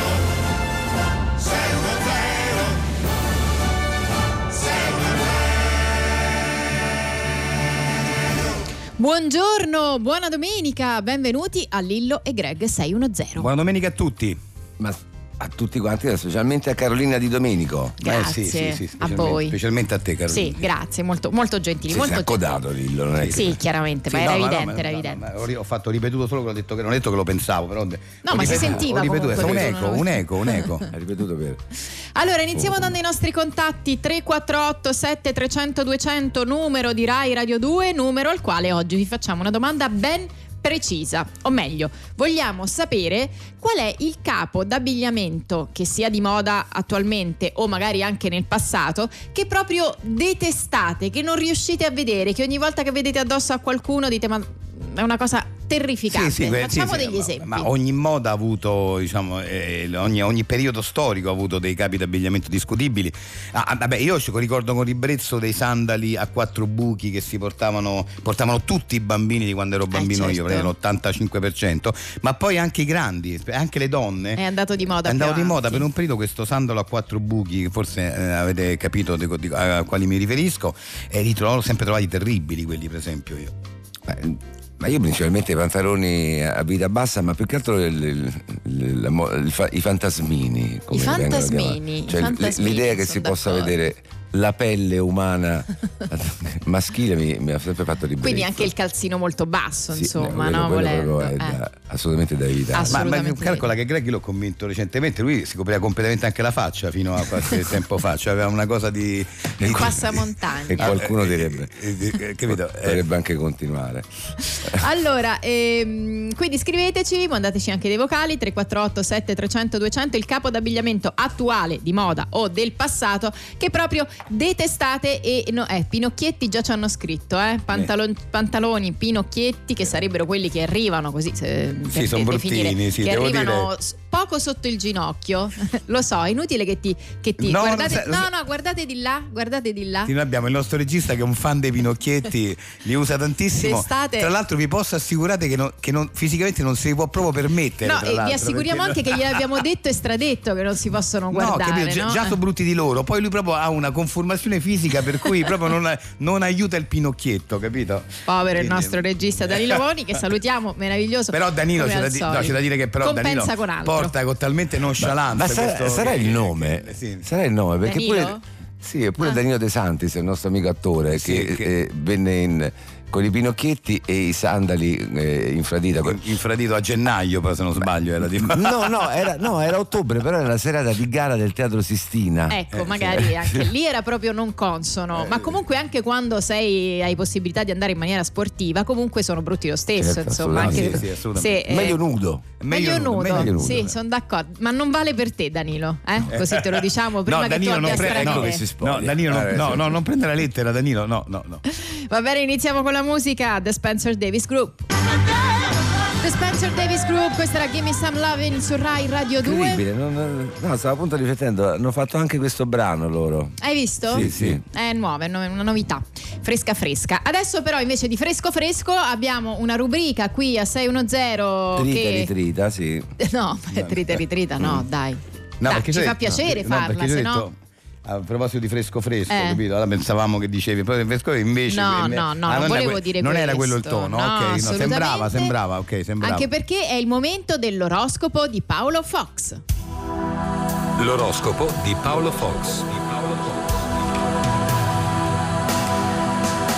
Buongiorno, buona domenica, benvenuti a Lillo e Greg 610. Buona domenica a tutti. Ma a tutti quanti, specialmente a Carolina Di Domenico. Grazie eh, sì, sì, sì, a specialmente- voi. Specialmente a te, Carolina. Sì, grazie, molto, molto gentili. Si molto è accodato Lillo, non è che... gentili. Sì, chiaramente, Sì, ma era no, evidente, no, ma- era no, evidente. ma ho ri- ho fatto ho ripetuto solo che ho detto che non ho detto che lo pensavo, però. No, ma si sentiva Ho ripetuto, è stato un comunque, eco, sono- un eco, un eco. Ha ripetuto per... Allora, iniziamo dando i nostri contatti 348 7300 200 numero di Rai Radio 2, numero al quale oggi vi facciamo una domanda ben precisa, o meglio, vogliamo sapere qual è il capo d'abbigliamento che sia di moda attualmente o magari anche nel passato che proprio detestate, che non riuscite a vedere, che ogni volta che vedete addosso a qualcuno dite ma è una cosa terrificante. que- sì, Facciamo sì, degli ma- esempi. Ma ogni moda ha avuto, diciamo, eh, ogni, ogni periodo storico ha avuto dei capi d'abbigliamento discutibili. Ah, ah, vabbè, io ci ricordo con ribrezzo dei sandali a quattro buchi che si portavano, portavano tutti i bambini di quando ero bambino certo. io, l'85%, ma poi anche i grandi, anche le donne. È andato di moda. È andato Eh, più di moda avanti. per un periodo questo sandalo a quattro buchi, forse eh, avete capito di- di- a quali mi riferisco, e li trovo sempre trovati terribili quelli per esempio io. Ma, eh, ma io principalmente i pantaloni a vita bassa, ma più che altro il- il- il- la mo- il fa- i fantasmini. come I vengono fantasmini, chiamati. i Cioè, l- fantasmini, l'idea che sono si possa d'accordo. vedere la pelle umana maschile mi, mi ha sempre fatto ribrezzo. Quindi anche il calzino molto basso, Sì, insomma, quello- no? quello Volendo. proprio è eh. da- assolutamente da evitare. Assolutamente. Ma, ma sì. calcola che Greg io l'ho convinto recentemente, lui si copriva completamente anche la faccia fino a qualche tempo fa, cioè aveva una cosa di... di- Ah, E Passamontagna. qualcuno direbbe, Eh, eh, eh, capito? Eh, dovrebbe anche continuare. Allora, ehm, quindi scriveteci, mandateci anche dei vocali 348 7300 200 il capo d'abbigliamento attuale di moda o del passato che proprio detestate e no, eh, Pinocchietti già ci hanno scritto, eh, pantalon- pantaloni Pinocchietti che sarebbero quelli che arrivano così se, Sì, per son definire, bruttini, sì, che devo arrivano dire. s- poco sotto il ginocchio. Lo so, è inutile che ti, che ti- No, guardate, lo sa- lo sa- no, no, guardate di là, guardate di là. Sì, noi abbiamo il nostro regista che è un fan dei Pinocchietti, li usa tantissimo. D'estate- Tra l'altro vi posso assicurare che, non- che non- fisicamente non si può proprio permettere. No, tra e vi l'altro, assicuriamo perché- anche che gliel'abbiamo detto e stradetto che non si possono guardare. no, capito, già- no? già sono brutti di loro, poi lui proprio ha una conformazione fisica per cui proprio non, non aiuta il Pinocchietto, capito? Povero il Quindi- nostro regista Danilo Boni che salutiamo, meraviglioso. Però Danilo come c'è da, al di- solito. no, c'è da dire che però compensa Danilo con altro. porta con talmente nonchalance Ma sarà, questo- sarà il che- nome, che- sì. sarà il nome perché Danilo? pure, sì, e pure Ah. Danilo De Santis, il nostro amico attore, Sì, che, che- eh, venne in- con i pinocchietti e i sandali eh, in fradita. In- Infradito a gennaio, però se non sbaglio era di No, no era, no, era ottobre, però era la serata di gara del Teatro Sistina. Eh, Ecco, magari anche lì era proprio non consono, ma comunque anche quando sei, hai possibilità di andare in maniera sportiva, comunque sono brutti lo stesso. Certo, insomma, assolutamente. anche Sì, sì, assolutamente. se, eh, Meglio nudo. Meglio nudo, meglio nudo. sì, sono d'accordo, ma non vale per te Danilo, eh? così te lo diciamo No, prima che Danilo tu non abbia prende- strade- ecco che si spoglia. No, Danilo, non- Eh, no, sì. no, non prendere la lettera, Danilo, no, no, no. Va bene, iniziamo con la musica The Spencer Davis Group. The Spencer Davis Group, questa era Gimme Some Lovin' su Rai Radio 2. Incredibile, non- no, stavo appunto riflettendo, hanno fatto anche questo brano loro. Hai visto? Sì, sì. È nuova, è no- una novità. Fresca fresca. Adesso però invece di fresco fresco abbiamo una rubrica qui a 610 Trita che... e ritrita, sì. No, ma trita e ritrita, no, dai. Mm. No, Dai, perché ci sai- fa piacere no, farla, perché io ho se no... detto, A proposito di fresco fresco, Eh. capito? Allora pensavamo che dicevi proprio fresco fresco, invece No, eh, no, no, ah, non era volevo que- dire Non era quello il questo, tono, no, ok, no, assolutamente. sembrava, sembrava, ok, sembrava. Anche perché è il momento dell'oroscopo di Paolo Fox. L'oroscopo di Paolo Fox.